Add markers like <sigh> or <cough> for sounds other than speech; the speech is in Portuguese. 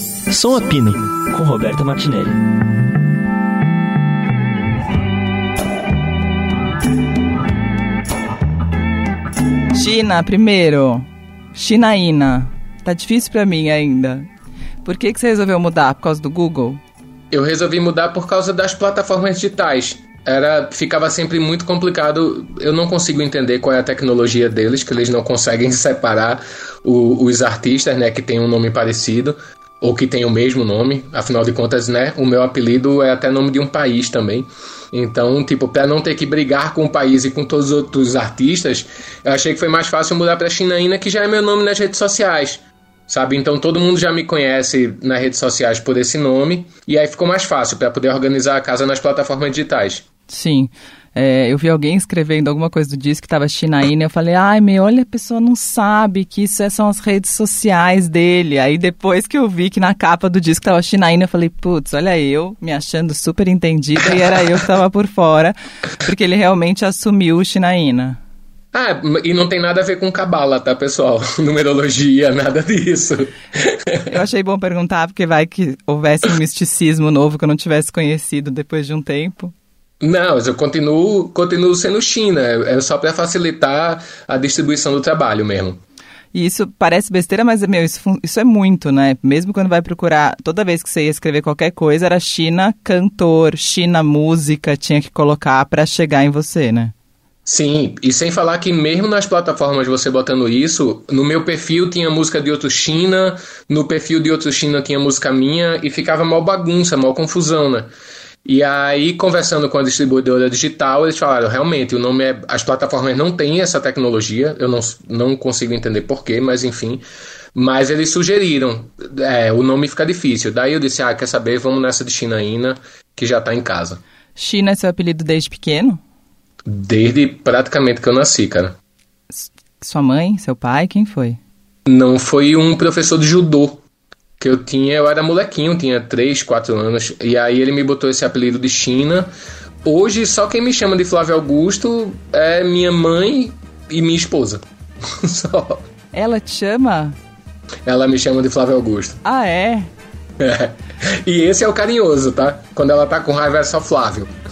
Som Apino, com Roberta Martinelli. China, primeiro. Chinaína. Tá difícil para mim ainda. Por que, que você resolveu mudar? Por causa do Google? Eu resolvi mudar por causa das plataformas digitais. Era, ficava sempre muito complicado. Eu não consigo entender qual é a tecnologia deles, que eles não conseguem <laughs> separar o, os artistas, né, que tem um nome parecido ou que tem o mesmo nome. Afinal de contas, né, o meu apelido é até nome de um país também. Então, tipo, para não ter que brigar com o país e com todos os outros artistas, eu achei que foi mais fácil mudar para Chinaína, que já é meu nome nas redes sociais. Sabe? Então todo mundo já me conhece nas redes sociais por esse nome, e aí ficou mais fácil para poder organizar a casa nas plataformas digitais. Sim. É, eu vi alguém escrevendo alguma cosa do disco que estava Chinaína, eu falei, ai, meu, olha, a pessoa não sabe que isso é, são as redes sociais dele. Aí depois que eu vi que na capa do disco estava Chinaína, eu falei, putz, olha eu, me achando super entendida, e era eu que estava por fora, porque ele realmente assumiu o Chinaína. Ah, e não tem nada a ver com cabala, tá, pessoal? <laughs> Numerologia, nada disso. Eu achei bom perguntar, porque vai que houvesse um misticismo novo que eu não tivesse conhecido depois de um tempo. Não, eu continuo, continuo sendo China. É só para facilitar a distribuição do trabalho mesmo. E isso parece besteira, mas, meu, isso, isso é muito, né? Mesmo quando vai procurar, toda vez que você ia escrever qualquer coisa, era China cantor, China música, tinha que colocar para chegar em você, né? Sim, e sem falar que mesmo nas plataformas você botando isso, no meu perfil tinha música de outro China, no perfil de outro China tinha música minha e ficava mal bagunça, mal confusão, né? E aí, conversando com a distribuidora digital, eles falaram, realmente, o nome é. As plataformas não têm essa tecnologia, eu não, não consigo entender porquê, mas enfim. Mas eles sugeriram, é, o nome fica difícil. Daí eu disse, ah, quer saber, vamos nessa de Chinaína, que já tá em casa. China é seu apelido desde pequeno? Desde praticamente que eu nasci, cara. Sua mãe, seu pai, quem foi? Não, foi um professor de judô que eu tinha, eu era molequinho, tinha 3, 4 anos, e aí ele me botou esse apelido de China. Hoje, só quem me chama de Flávio Augusto é minha mãe e minha esposa. <laughs> só. Ela te chama? Ela me chama de Flávio Augusto. Ah, é? É. E esse é o carinhoso, tá? Quando ela tá com raiva é só Flávio.